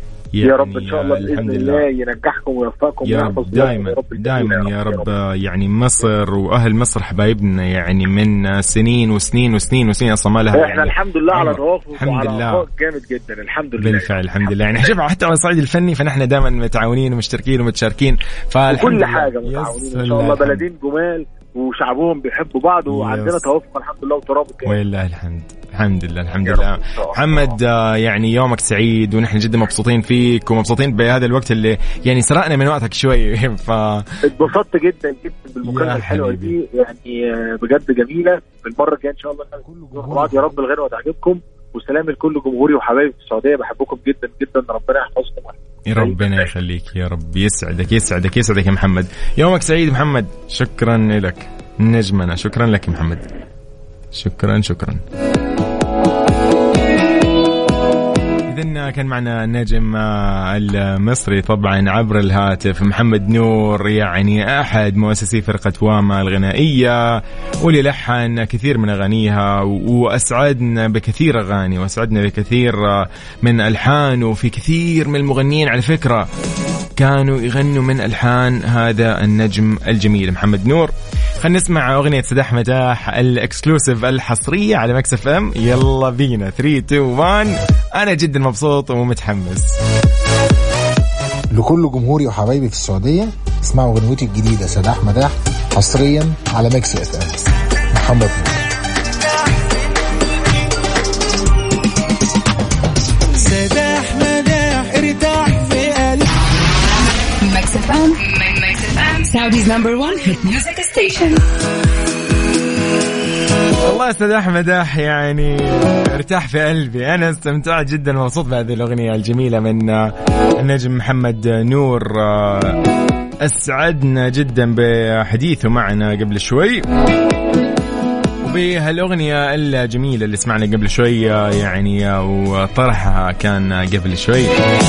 يعني يا رب إن شاء الله بإذن الله ينجحكم ويوفقكم يا رب دائما دائما يا رب يعني مصر وأهل مصر حبايبنا يعني من سنين وسنين وسنين وسنين أصلا ما لها إحنا يعني. الحمد لله على توافق الحمد لله. جامد جدا الحمد لله. بالفعل الحمد لله. يعني شوف حتى على الصعيد الفني فنحن دائما متعاونين ومشتركين ومتشاركين. فالحمد كل حاجة متعاونين إن شاء الله بلدين جمال. وشعبهم بيحبوا بعض وعندنا توافق الحمد لله وترابط ولله الحمد. الحمد لله الحمد لله. محمد آه، يعني يومك سعيد ونحن جدا مبسوطين فيك ومبسوطين بهذا الوقت اللي يعني سرقنا من وقتك شوي. ف اتبسطت جدا جدا بالمكالمة الحلوة دي. يعني آه، بجد جميلة. بالمرة الجاية إن شاء الله بعض. يا رب الغنوه تعجبكم وسلام لكل جمهوري وحبايبي في السعودية. بحبكم جدا جدا. ربنا يحفظكم. ربنا يخليك يا رب. يسعدك يسعدك يسعدك يا محمد. يومك سعيد محمد. شكرا لك. نجمنا. شكرا لك يا محمد. شكرا شكرا. كان معنا النجم آه، المصري طبعا عبر الهاتف محمد نور يعني أحد مؤسسي فرقة واما الغنائية واللي لحن كثير من أغانيها وأسعدنا بكثير أغاني وأسعدنا بكثير آه، من ألحان وفي كثير من المغنيين على فكرة كانوا يغنوا من ألحان هذا النجم الجميل محمد نور. خلينا نسمع أغنية سداح مداح الإكسكلوسيف الحصرية على مكسف أم. يلا بينا. 3 2 1 أنا جدا مبسوط ومتحمس. لكل جمهوري وحبايبي في السعودية اسمعوا غنوتي الجديدة سداح مداح حصريا على ميكس إف إم. محمد نور. سداح مداح ارتاح في قلبي. ميكس إف إم. إف إم. سعوديز نمبر 1 هيت ميوزك ستيشن والله أستاذ أحمد أح يعني أرتاح في قلبي. أنا استمتعت جدا ومبسوط بهذه الأغنية الجميلة من النجم محمد نور أسعدنا جدا بحديثه معنا قبل شوي. وبهالأغنية الجميله اللي سمعنا قبل شوي يعني وطرحها كان قبل شوي.